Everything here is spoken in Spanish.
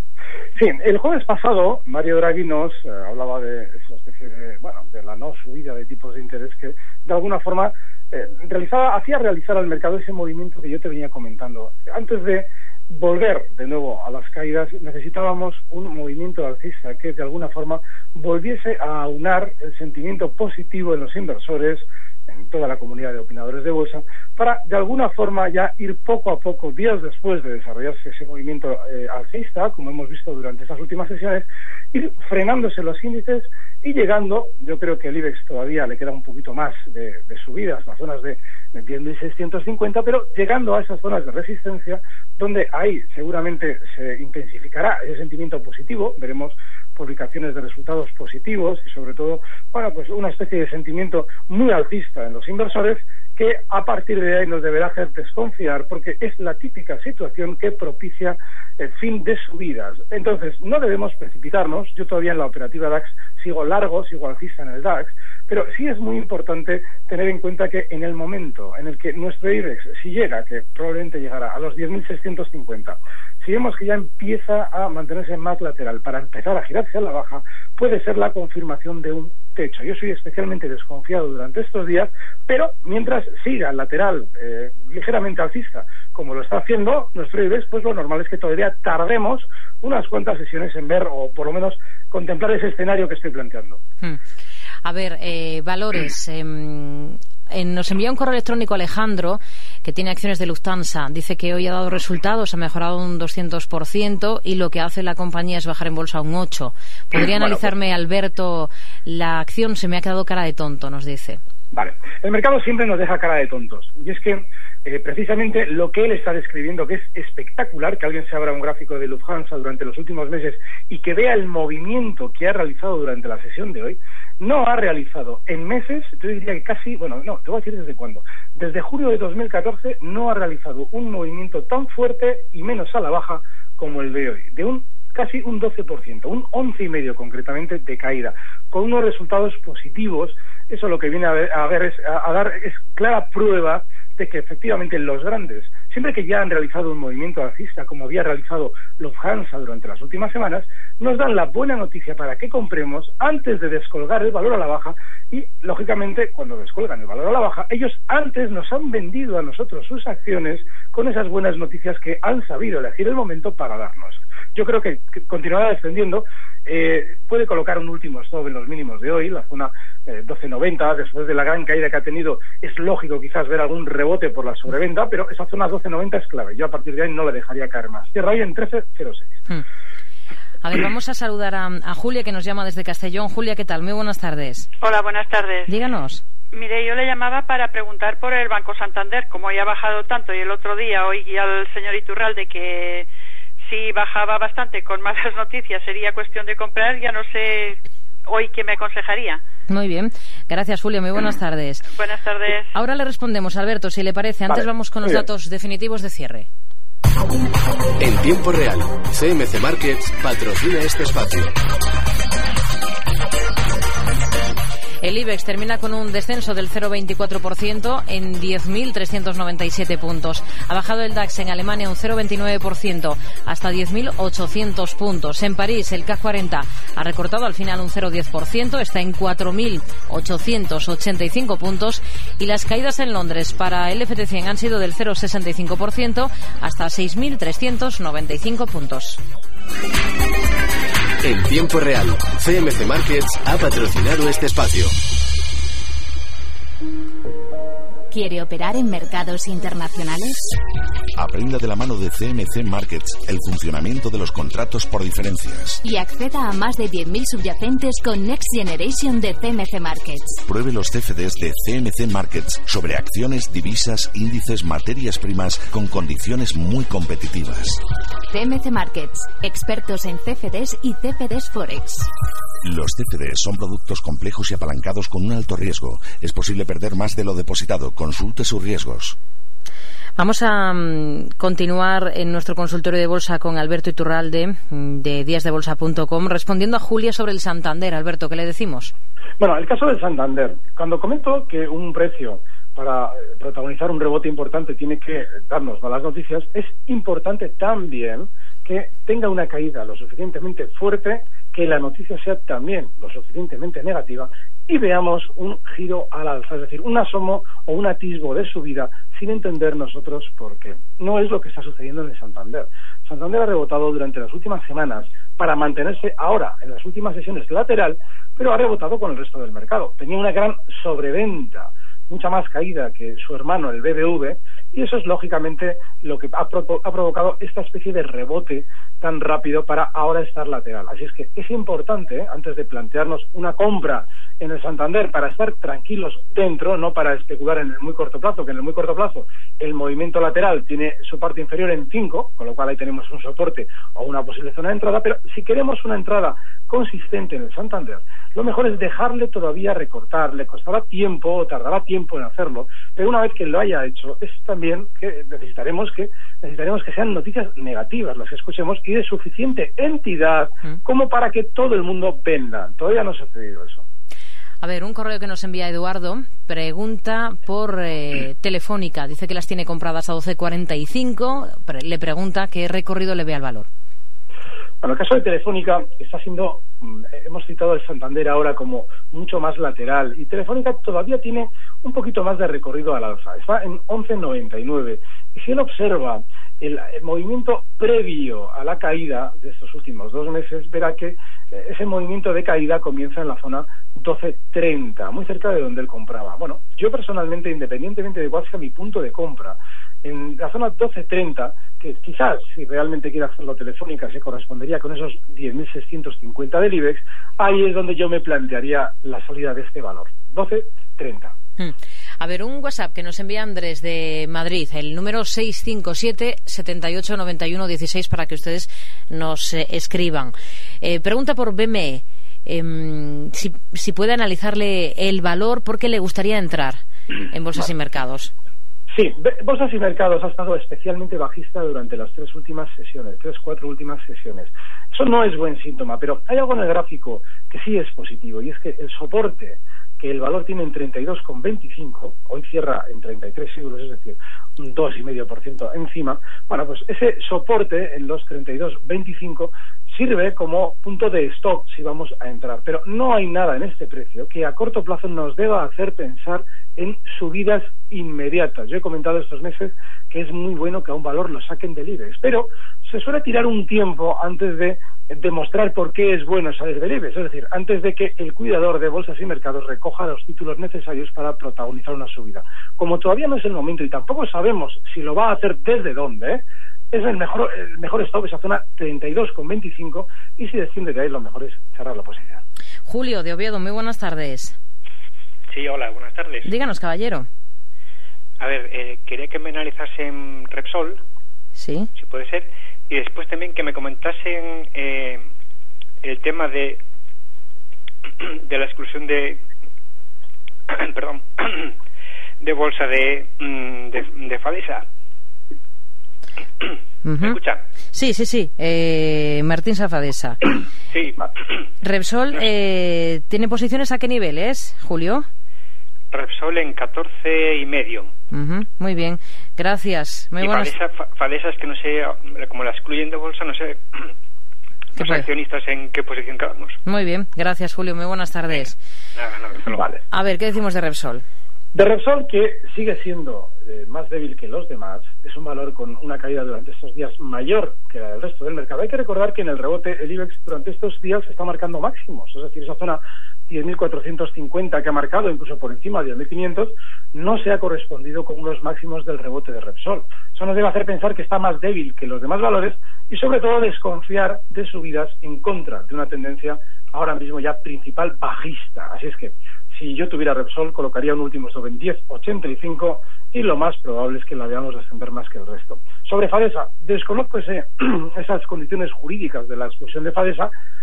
Sí, el jueves pasado Mario Draghi nos eh, hablaba de esa especie de, bueno, de la no subida de tipos de interés que de alguna forma eh, realizaba, hacía realizar al mercado ese movimiento que yo te venía comentando. Antes de volver de nuevo a las caídas necesitábamos un movimiento alcista que de alguna forma volviese a aunar el sentimiento positivo en los inversores, en toda la comunidad de opinadores de bolsa, para de alguna forma ya ir poco a poco, días después de desarrollarse ese movimiento eh, alcista, como hemos visto durante estas últimas sesiones, ir frenándose los índices y llegando, yo creo que el IBEX todavía le queda un poquito más de, de subidas, las zonas de, de 10.650, pero llegando a esas zonas de resistencia, donde ahí seguramente se intensificará ese sentimiento positivo, veremos publicaciones de resultados positivos y sobre todo, bueno, pues una especie de sentimiento muy alcista en los inversores que a partir ahí nos deberá hacer desconfiar porque es la típica situación que propicia el fin de subidas. Entonces, no debemos precipitarnos. Yo todavía en la operativa DAX sigo largo, sigo alcista en el DAX, pero sí es muy importante tener en cuenta que en el momento en el que nuestro IBEX, si llega, que probablemente llegará a los 10.650, si vemos que ya empieza a mantenerse más lateral para empezar a girarse a la baja, puede ser la confirmación de un techo. Yo soy especialmente desconfiado durante estos días, pero mientras siga lateral eh, ligeramente alcista, como lo está haciendo nuestro IBEX, pues lo normal es que todavía tardemos unas cuantas sesiones en ver o por lo menos contemplar ese escenario que estoy planteando. Hmm. A ver, eh, valores. Nos envía un correo electrónico Alejandro, que tiene acciones de Lufthansa. Dice que hoy ha dado resultados, ha mejorado un 200% y lo que hace la compañía es bajar en bolsa un 8%. ¿Podría analizarme, pues- Alberto, la acción? Se me ha quedado cara de tonto, nos dice. Vale. El mercado siempre nos deja cara de tontos. Y es que eh, precisamente lo que él está describiendo, que es espectacular, que alguien se abra un gráfico de Lufthansa durante los últimos meses y que vea el movimiento que ha realizado durante la sesión de hoy, no ha realizado en meses, yo diría que casi, bueno, no, te voy a decir desde cuándo. Desde julio de 2014 no ha realizado un movimiento tan fuerte y menos a la baja como el de hoy, de un casi un 12%, un 11,5% concretamente de caída, con unos resultados positivos. Eso lo que viene a, ver, a, ver a dar es clara prueba de que efectivamente los grandes, siempre que ya han realizado un movimiento alcista, como había realizado Lufthansa durante las últimas semanas, nos dan la buena noticia para que compremos antes de descolgar el valor a la baja y, lógicamente, cuando descolgan el valor a la baja, ellos antes nos han vendido a nosotros sus acciones con esas buenas noticias que han sabido elegir el momento para darnos. Yo creo que, continuará descendiendo. Eh, puede colocar un último stop en los mínimos de hoy, la zona 12.90, eh, después de la gran caída que ha tenido, es lógico quizás ver algún rebote por la sobreventa, pero esa zona 12.90 es clave. Yo a partir de ahí no le dejaría caer más. Cierra ahí en 13.06. Hmm. A ver, vamos a saludar a, a, Julia que nos llama desde Castellón. Julia, ¿qué tal? Muy buenas tardes. Hola, buenas tardes. Díganos. Mire, yo le llamaba para preguntar por el Banco Santander, como ya ha bajado tanto y el otro día oí al señor Iturralde que si bajaba bastante con malas noticias sería cuestión de comprar, ya no sé hoy qué me aconsejaría. Muy bien. Gracias, Julio. Muy buenas tardes. Buenas tardes. Ahora le respondemos, Alberto, si le parece. Antes Vale, vamos con los bien. datos definitivos de cierre. En tiempo real, CMC Markets patrocina este espacio. El IBEX termina con un descenso del 0,24% en 10.397 puntos. Ha bajado el DAX en Alemania un 0,29% hasta 10.800 puntos. En París el CAC 40 ha recortado al final un 0,10%, está en 4.885 puntos y las caídas en Londres para el FT100 han sido del 0,65% hasta 6.395 puntos. En tiempo real, CMC Markets ha patrocinado este espacio. ¿Quiere operar en mercados internacionales? Aprenda de la mano de CMC Markets el funcionamiento de los contratos por diferencias. Y acceda a más de 10.000 subyacentes con Next Generation de CMC Markets. Pruebe los CFDs de CMC Markets sobre acciones, divisas, índices, materias primas con condiciones muy competitivas. CMC Markets, expertos en CFDs y CFDs Forex. Los CFDs son productos complejos y apalancados con un alto riesgo. Es posible perder más de lo depositado. Consulte sus riesgos. Vamos a mm, continuar en nuestro consultorio de bolsa con Alberto Iturralde mm, de díasdebolsa.com respondiendo a Julia sobre el Santander. Alberto, ¿qué le decimos? Bueno, el caso del Santander. Cuando comento que un precio para eh, protagonizar un rebote importante tiene que darnos malas noticias, es importante también que tenga una caída lo suficientemente fuerte, que la noticia sea también lo suficientemente negativa y veamos un giro al alza, es decir, un asomo o un atisbo de subida sin entender nosotros por qué. No es lo que está sucediendo en el Santander. Santander ha rebotado durante las últimas semanas para mantenerse ahora en las últimas sesiones lateral, pero ha rebotado con el resto del mercado. Tenía una gran sobreventa, mucha más caída que su hermano, el BBV, y eso es lógicamente lo que ha, provo- ha provocado esta especie de rebote tan rápido para ahora estar lateral. Así es que es importante, ¿eh? antes de plantearnos una compra en el Santander, para estar tranquilos dentro, no para especular en el muy corto plazo, que en el muy corto plazo el movimiento lateral tiene su parte inferior en 5, con lo cual ahí tenemos un soporte o una posible zona de entrada, pero si queremos una entrada consistente en el Santander, lo mejor es dejarle todavía recortar, le costará tiempo o tardará tiempo en hacerlo, pero una vez que lo haya hecho, es también que necesitaremos que necesitaremos que sean noticias negativas las que escuchemos y de suficiente entidad Mm. como para que todo el mundo venda. Todavía no ha sucedido eso. A ver, un correo que nos envía Eduardo pregunta por eh, Telefónica. Dice que las tiene compradas a 12.45. Pre- Le pregunta qué recorrido le ve al valor. Bueno, el caso de Telefónica está siendo, mm, hemos citado el Santander ahora como mucho más lateral y Telefónica todavía tiene un poquito más de recorrido al alza, está en 11.99 y si él observa el, el movimiento previo a la caída de estos últimos dos meses, verá que eh, ese movimiento de caída comienza en la zona 12.30, muy cerca de donde él compraba. Bueno, yo personalmente, independientemente de cuál sea mi punto de compra, en la zona 12.30, que quizás si realmente quiere hacerlo telefónica se correspondería con esos 10.650 del IBEX, ahí es donde yo me plantearía la salida de este valor, 12.30. Hmm. A ver, un WhatsApp que nos envía Andrés de Madrid, el número 657-7891-16 para que ustedes nos eh, escriban. Eh, pregunta por BME. em, si, si puede analizarle el valor porque le gustaría entrar en bolsas y mercados. Sí, Bolsas y Mercados ha estado especialmente bajista durante las tres últimas sesiones, tres, cuatro últimas sesiones. Eso no es buen síntoma, pero hay algo en el gráfico que sí es positivo y es que el soporte que el valor tiene en 32,25, hoy cierra en 33 euros, es decir, un 2,5% encima, bueno, pues ese soporte en los 32,25 sirve como punto de stop si vamos a entrar. Pero no hay nada en este precio que a corto plazo nos deba hacer pensar en subidas inmediatas. Yo he comentado estos meses que es muy bueno que a un valor lo saquen del IBEX, pero se suele tirar un tiempo antes de demostrar por qué es bueno salir del IBEX, es decir, antes de que el cuidador de bolsas y mercados recoja los títulos necesarios para protagonizar una subida. Como todavía no es el momento y tampoco sabemos si lo va a hacer desde dónde. Es el mejor, el mejor stop esa zona 32,25 y si desciende de ahí lo mejor es cerrar la posición. Julio de Oviedo, muy buenas tardes. Sí, hola, buenas tardes. Díganos, caballero. A ver, eh, quería que me analizasen Repsol, Sí. si puede ser. y después también que me comentasen eh, el tema de de la exclusión de perdón de bolsa de mm, de, de Fadesa ¿Me? Sí, sí, sí. Eh, Martín Safadesa. Sí. Repsol eh, tiene posiciones a qué niveles, Julio? Repsol en 14 y medio. Ujú, Muy bien. Gracias. Muy y buenas. Fadesa, Fa- Fadesa es que no sé, como la excluyen de bolsa, no sé los puede? accionistas en qué posición quedamos. Muy bien. Gracias, Julio. Muy buenas tardes. Nada, nada. Vale. A ver, ¿qué decimos de Repsol? De Repsol, que sigue siendo eh, más débil que los demás, es un valor con una caída durante estos días mayor que la del resto del mercado. Hay que recordar que en el rebote el IBEX durante estos días está marcando máximos, es decir, esa zona 10.450 que ha marcado, incluso por encima de 10.500, no se ha correspondido con unos máximos del rebote de Repsol. Eso nos debe hacer pensar que está más débil que los demás valores y sobre todo desconfiar de subidas en contra de una tendencia ahora mismo ya principal bajista. Así es que si yo tuviera Repsol, colocaría un último stop en 10.85 y lo más probable es que la veamos descender más que el resto. Sobre Fadesa, desconozco ese, esas condiciones jurídicas de la expulsión de Fadesa,